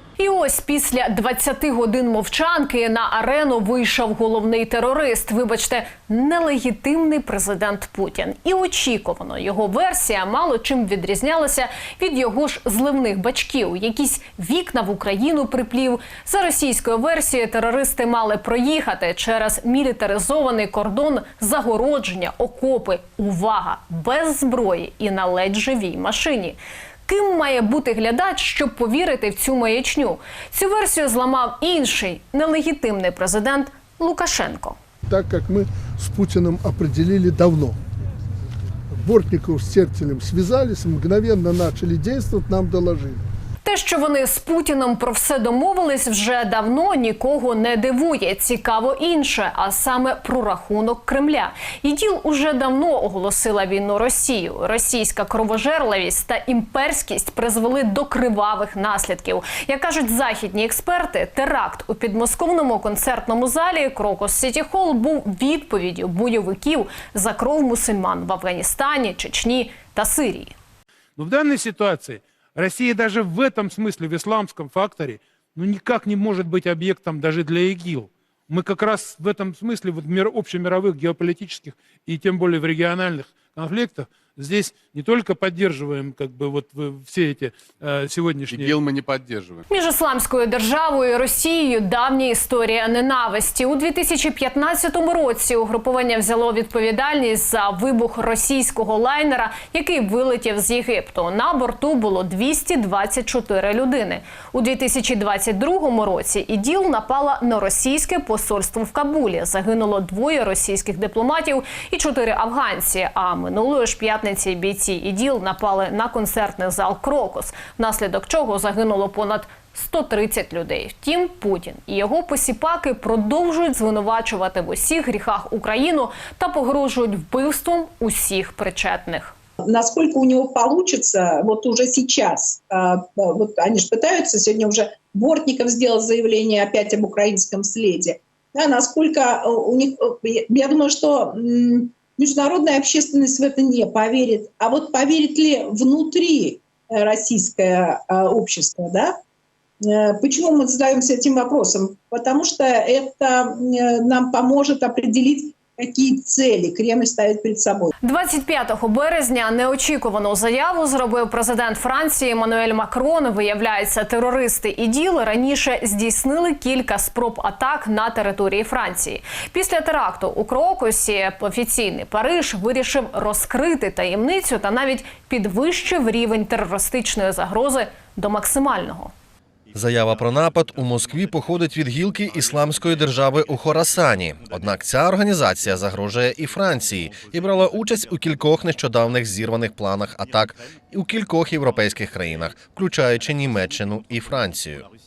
І ось після 20 годин мовчанки на арену вийшов головний терорист. Вибачте, нелегітимний президент Путін. І очікувано його версія мало чим відрізнялася від його ж зливних бачків. Якісь вікна в Україну приплів. За російською версією, терористи мали проїхати через мілітаризований кордон загородження, окопи. Увага! Без зброї і на ледь живій машині. Ким має бути глядач, щоб повірити в цю маячню? Цю версію зламав інший нелегітимний президент Лукашенко. так як ми з Путіним определили давно. Бортников з Терцелем зв'язалися, мгновенно почали діяти, нам доложили. Що вони з Путіним про все домовились, вже давно нікого не дивує. Цікаво інше, а саме прорахунок Кремля. ІДІЛ уже давно оголосила війну Росію. Російська кровожерливість та імперськість призвели до кривавих наслідків. Як кажуть західні експерти, теракт у підмосковному концертному залі Крокус Сіті Холл був відповіддю бойовиків за кров мусульман в Афганістані, Чечні та Сирії. Но в данной ситуации Россия даже в этом смысле, в исламском факторе, ну никак не может быть объектом даже для ИГИЛ. Мы как раз в этом смысле, вот мир, общемировых геополитических и тем более в региональных конфликтах, здесь не только поддерживаем как бы вот все эти э, сегодняшние... ИГИЛ мы не поддерживаем. Між ісламською державою і Росією давня історія ненависті. У 2015 році угрупування взяло відповідальність за вибух російського лайнера, який вилетів з Єгипту. На борту було 224 людини. У 2022 році ІДІЛ напала на російське посольство в Кабулі. Загинуло двоє російських дипломатів і чотири афганці. А минулої ж п'ятниці п'ятниці бійці іділ напали на концертний зал Крокус, внаслідок чого загинуло понад 130 людей. Втім, Путін і його посіпаки продовжують звинувачувати в усіх гріхах Україну та погрожують вбивством усіх причетних. Насколько у него получится, вот уже сейчас, вот они же пытаются, сегодня уже Бортников сделал заявление опять об украинском следе, да, насколько е, у них, е, я думаю, что международная общественность в это не поверит. А вот поверит ли внутри э, российское э, общество, да? Э, Почему мы задаемся этим вопросом? Потому что это нам поможет определить какие цели Кремль ставит перед собой. 25 березня неочікувану заяву зробив президент Франції Еммануель Макрон. Виявляється, терористи і діл раніше здійснили кілька спроб атак на території Франції. Після теракту у Крокусі офіційний Париж вирішив розкрити таємницю та навіть підвищив рівень терористичної загрози до максимального. Заява про напад у Москві походить від гілки ісламської держави у Хорасані. Однак ця організація загрожує і Франції і брала участь у кількох нещодавних зірваних планах атак у кількох європейських країнах, включаючи Німеччину і Францію.